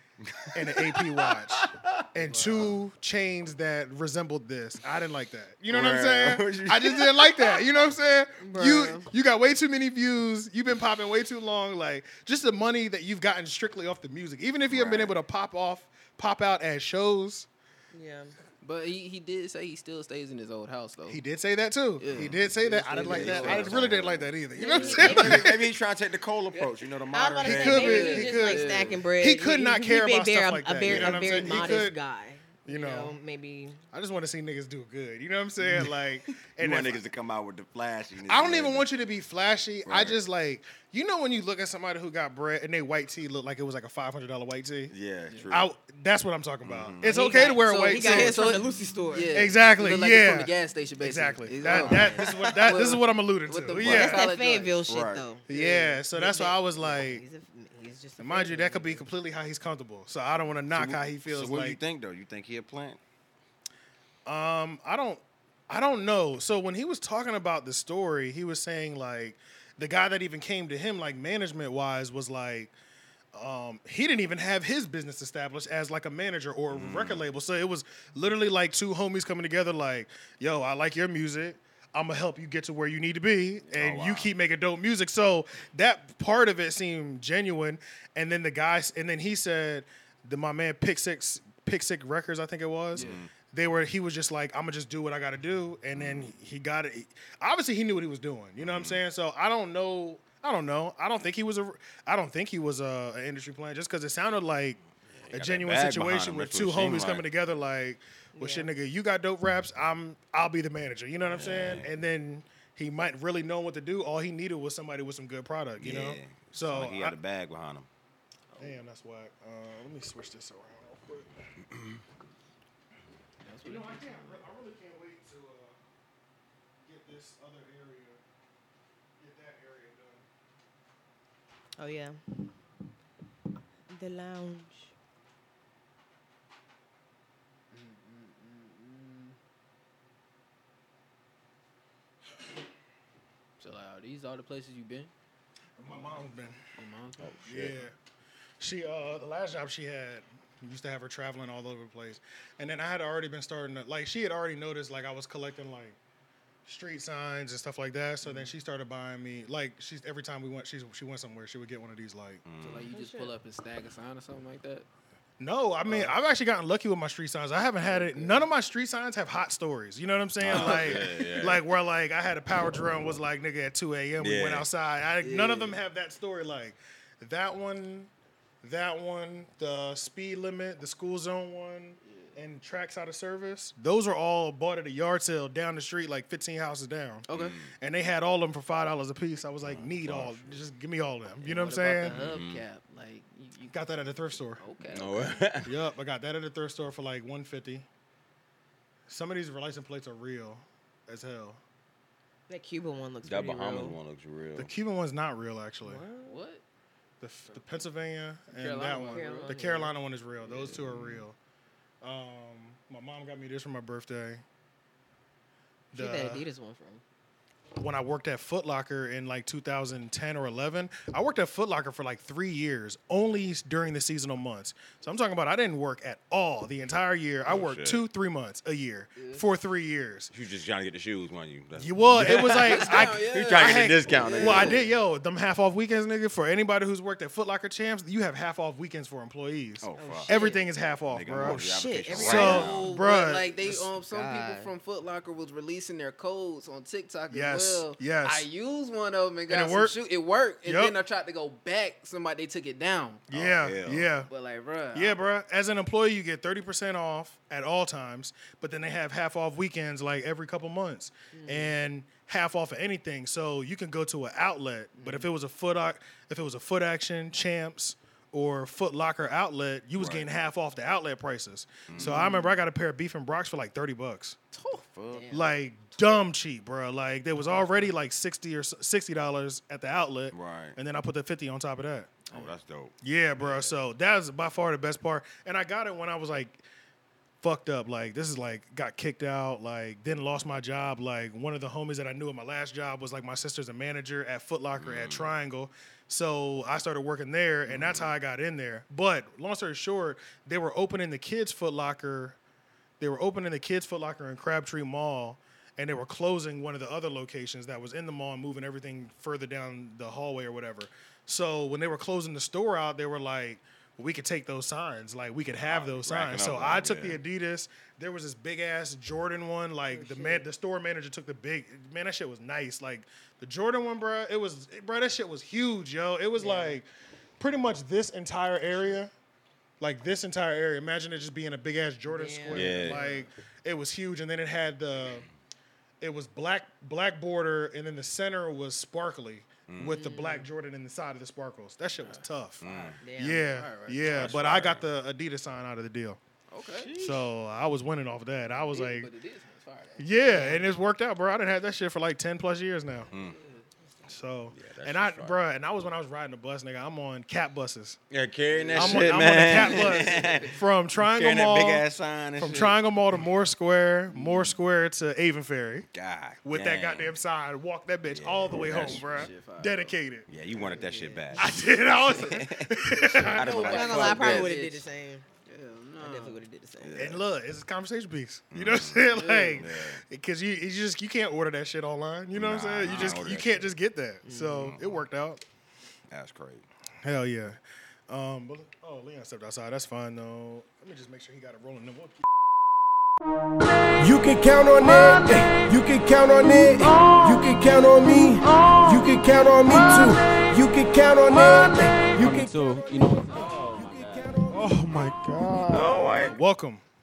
And an AP watch, and two chains that resembled this. I didn't like that. You know what I'm saying? I just didn't like that. You know what I'm saying? You Bruh. you got way too many views. You've been popping way too long. Like just the money that you've gotten strictly off the music. Even if you haven't been able to pop off, pop out at shows, Yeah. But he, he did say he still stays in his old house though. he did say that too. Yeah. He did say that. I didn't like yeah, that. yeah. I really didn't like that either. You know what I'm saying? maybe, maybe he's trying to take the Cole approach. You know, the modern about He could be, he just could. like stacking bread. He could not he care about stuff like that, very, you know what a I'm very saying? He modest could- guy. You know. maybe. I just want to see niggas do good. You know what I'm saying? Like, You and want if- niggas to come out with the flashy. I don't and even want you to be flashy. I just like you know when you look at somebody who got bread and they white tee look like it was like a five hundred dollar white tee. Yeah, true. I, that's what I'm talking about. Mm-hmm. It's He okay to got- wear a white He tee. got his So from the Lucy store. Yeah, Exactly, like yeah. from the gas station, basically. Exactly. It's- That, that this is what that this is what I'm alluding With to. the Yeah. That's that Fayetteville shit Right. though. Yeah. So that's why I was like, He's, just and mind you, that could be completely how he's comfortable. So I don't want to knock So how he feels. So what do you think though? You think he a plant? Um, I don't, I don't know. So when he was talking about the story, he was saying like the guy that even came to him, like management wise, was like, um, he didn't even have his business established as like a manager or a record label. So it was literally like two homies coming together, like, yo, I like your music. I'm gonna help you get to where you need to be, and you wow. keep making dope music. So that part of it seemed genuine. And then the guys, and then he said, the my man Pick Six, Pick Six Records, I think it was. They were. He was just like, I'm gonna just do what I got to do, and then he got it. Obviously, he knew what he was doing. You know what I'm saying? So I don't know. I don't know. I don't think he was a. I don't think he was a, an industry plan just because it sounded like a genuine situation with two homies like. coming together. Like, well, shit, Yeah. nigga, you got dope raps. I'm. I'll be the manager. You know what I'm saying? And then he might really know what to do. All he needed was somebody with some good product. You know. So like he had a bag behind him. damn, that's whack. Uh, let me switch this around real quick. You know, I can't. I really can't wait to uh, get this other area, get that area done. Oh yeah. The lounge. So like, are these all the places you've been? My mom's been. Your mom's house? Yeah. She uh the last job she had used to have her traveling all over the place. And then I had already been starting to like she had already noticed like I was collecting like street signs and stuff like that. So then she started buying me like she's every time we went she she went somewhere, she would get one of these like So like you Oh, just pull up and snag a sign or something like that? No, I mean oh. I've actually gotten lucky with my street signs. I haven't had it. None of my street signs have hot stories. You know what I'm saying? Oh, like, yeah, yeah. like where like I had a power and was like nigga at 2 a.m. We went outside. I, None of them have that story. Like that one, that one, the speed limit, the school zone one, and tracks out of service. Those are all bought at a yard sale down the street, like 15 houses down. Okay. Mm. And they had all of them for five dollars a piece. I was like, need all, just give me all of them. You know what, I'm saying? The hubcap, mm-hmm. like you, you Got that at a thrift store. okay. Oh. No. Yup, I got that at a thrift store for like 150. Some of these license plates are real as hell. That Cuban one looks that pretty Bahamas real. one looks real. The Cuban one's not real actually. What? The, the Pennsylvania and Carolina that one. one. Carolina. The Carolina one is real. Those two are real. Um, my mom got me this for my birthday. She The- that Adidas one from. When I worked at Foot Locker in like 2010 or 11. I worked at Foot Locker for like three years, only during the seasonal months. So I'm talking about I didn't work at all the entire year. I worked shit. two, three months a year for three years. you just trying to get the shoes, weren't you? That's- You well, it was like I, yeah. You trying to get had- a discount? Well, I did, yo, them half off weekends, nigga. For anybody who's worked at Foot Locker champs, you have half off weekends for employees. Oh, fuck. shit. Everything is half off, Nigga, bro. Oh, shit, application every- So, right now. Oh, bruh, but, like they um some guy. people from Foot Locker was releasing their codes on TikTok Yes, as well. yes. I used one of them and got it some worked? shoe. It worked, and Yup. then I tried to go back. Somebody they took it down. Yeah, oh, hell. yeah. But like, bruh, Yeah, bro. As an employee, you get thirty percent off at all times, but then they have half off weekends like every couple months, mm-hmm. and half off of anything. So you can go to an outlet, but if it mm-hmm. was a foot, if it was a foot action, champs, or Foot Locker outlet, you was Right. getting half off the outlet prices. So I mm. remember I got a pair of beef and Brocs for like thirty bucks, Damn. like dumb cheap, bro. Like there was already like sixty or sixty dollars at the outlet, Right. And then I put the fifty on top of that. Oh, that's dope. Yeah, bro. So that was by far the best part. And I got it when I was like fucked up. Like this is like got kicked out. Like then lost my job. Like one of the homies that I knew at my last job was like my sister's a manager at Foot Locker at mm. Triangle. So I started working there, and that's how I mm. got in there. But long story short, they were opening the kids' Foot Locker. They were opening the kids' Foot Locker in Crabtree Mall, and they were closing one of the other locations that was in the mall and moving everything further down the hallway or whatever. So when they were closing the store out, they were like, "We could take those signs. Like we could have those racking signs." So on I them, took yeah. the Adidas. There was this big ass Jordan one. Like the man, the store manager took the big man. That shit was nice. Like the Jordan one, bro. It was, bro. That shit was huge, yo. It was like pretty much this entire area like this entire area. Imagine it just being a big ass Jordan Yeah. square. Yeah. Like it was huge, and then it had the, it was black black border, and then the center was sparkly mm. with the black mm. Jordan in the side of the sparkles. That shit was tough. Mm. Damn. Yeah, Right, right. yeah. That's but I got the Adidas sign out of the deal, Okay. so I was winning off of that. I was like, but it is. Fire. yeah, and it's worked out, bro. I didn't have that shit for like ten plus years now. Mm. So, that and I, bro, and I was when I was riding the bus, nigga. I'm on cat buses. Yeah, carrying that I'm, shit, on, I'm on the cat bus from Triangle carrying that Mall. big ass sign and from shit. Triangle Mall to Moore Square, Moore Square to Avent Ferry God. with that goddamn sign. Walk that bitch all the way home, that's bro. shit. Dedicated. Yeah, you wanted that shit bad. I did. I was, I'd have No, been I'm like, not lie, I probably would have did the same. Hell I uh-huh. definitely would have did the same. and look, it's a conversation piece. You know what I'm saying? Mm-hmm. Like, Yeah. because you, you just you can't order that shit online. You know what I'm saying? You I just order you that can't shit. just get that. So it mm-hmm. worked out. That's crazy. Hell yeah. Um, but oh, Leon stepped outside. That's fine though. Let me just make sure he got it rolling. Then we'll keep- You can count on it. You can count on it. You can count on me. You can count on me too. You can count on it. You um, can. So, you know, Oh my god. Welcome.